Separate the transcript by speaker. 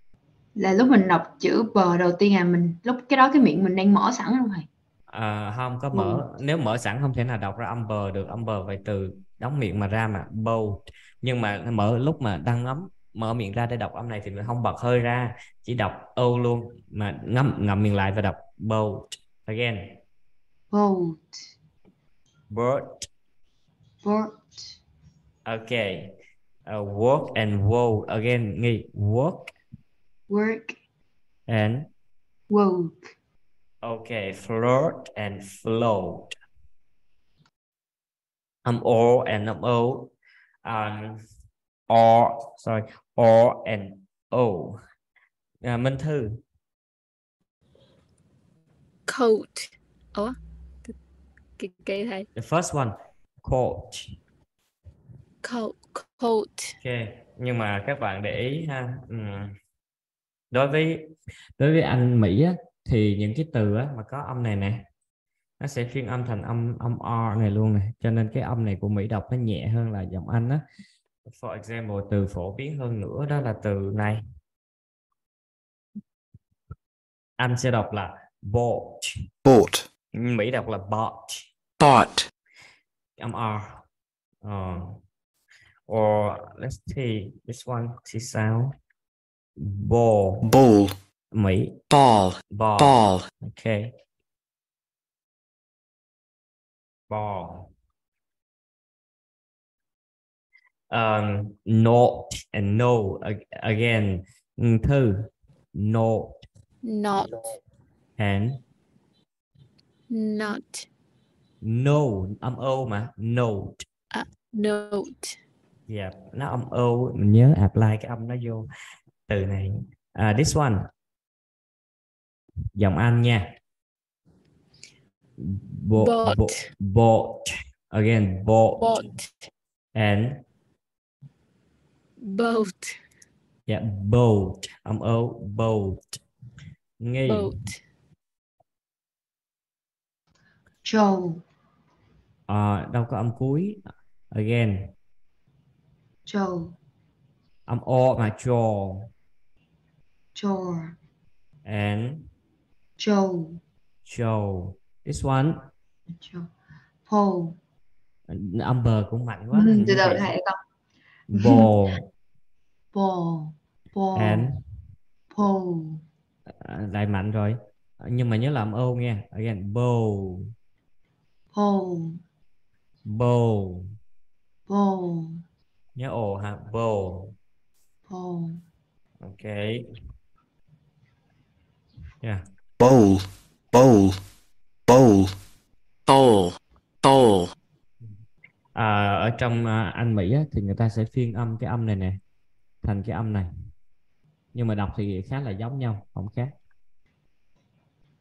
Speaker 1: Là lúc mình đọc chữ bờ đầu tiên à mình lúc cái đó cái miệng mình đang mở sẵn rồi.
Speaker 2: À, không có mở nếu mở sẵn không thể nào đọc ra âm bờ được âm bờ phải từ đóng miệng mà ra mà boat nhưng mà mở lúc mà đang ngấm mở miệng ra để đọc âm này thì mình không bật hơi ra chỉ đọc o luôn mà ngậm ngậm miệng lại và đọc boat again
Speaker 1: Boat.
Speaker 2: boat
Speaker 1: Boat.
Speaker 2: okay uh, work and woe again nghi work
Speaker 1: Work.
Speaker 2: and
Speaker 1: Woke.
Speaker 2: Okay flirt and float um or and um o um or sorry or and o à, minh thư
Speaker 3: Coat. Ủa? Kỳ kỳ thầy.
Speaker 2: the first one coat
Speaker 3: Coat. Coat.
Speaker 2: ok nhưng mà các bạn để ý ha ừm, đối với đối với anh Mỹ á, thì những cái từ á, mà có âm này nè nó sẽ phiên âm thành âm âm R này luôn này cho nên cái âm này của Mỹ đọc nó nhẹ hơn là giọng Anh á. For example từ phổ biến hơn nữa đó là từ này. Anh sẽ đọc là bought.
Speaker 4: Bought,
Speaker 2: Mỹ đọc là bought.
Speaker 4: Bought,
Speaker 2: âm R Ờ. or let's see this one see sound ball.
Speaker 4: Ball,
Speaker 2: Mỹ.
Speaker 4: Ball,
Speaker 2: ball.
Speaker 4: Ball,
Speaker 2: okay ball. Um, not and no Ag- again. Thư. Not.
Speaker 3: Not.
Speaker 2: And?
Speaker 3: Not.
Speaker 2: No âm ô mà. Note.
Speaker 3: Note.
Speaker 2: Yeah nó âm ô. Mình nhớ apply cái âm nó vô. Từ này. À, this one giọng anh nha. Bo,
Speaker 3: Bought.
Speaker 2: bo, bought again bought,
Speaker 3: bought
Speaker 2: and
Speaker 3: boat.
Speaker 2: Yeah boat. Âm ô boat. Nghi
Speaker 3: boat.
Speaker 1: Trâu,
Speaker 2: Ờ, đâu có âm cuối? Again.
Speaker 1: Trâu,
Speaker 2: âm o mà jaw
Speaker 1: chore,
Speaker 2: and
Speaker 1: trâu,
Speaker 2: show this one.
Speaker 1: Pole.
Speaker 2: âm bờ cũng mạnh quá
Speaker 1: Ừ, từ
Speaker 2: vậy.
Speaker 1: thầy con.
Speaker 2: ball.
Speaker 1: Ball, ball,
Speaker 2: and?
Speaker 1: Pole,
Speaker 2: à, lại mạnh rồi. Nhưng mà nhớ làm ô nghe. Again bow
Speaker 1: pole,
Speaker 2: bow
Speaker 1: pole,
Speaker 2: nhớ ồ ha bow
Speaker 1: pole.
Speaker 2: ok. Yeah
Speaker 4: bowl, bowl, bowl, bowl, bowl,
Speaker 2: à, ở trong à, Anh Mỹ á, thì người ta sẽ phiên âm cái âm này nè thành cái âm này. Nhưng mà đọc thì khá là giống nhau không khác.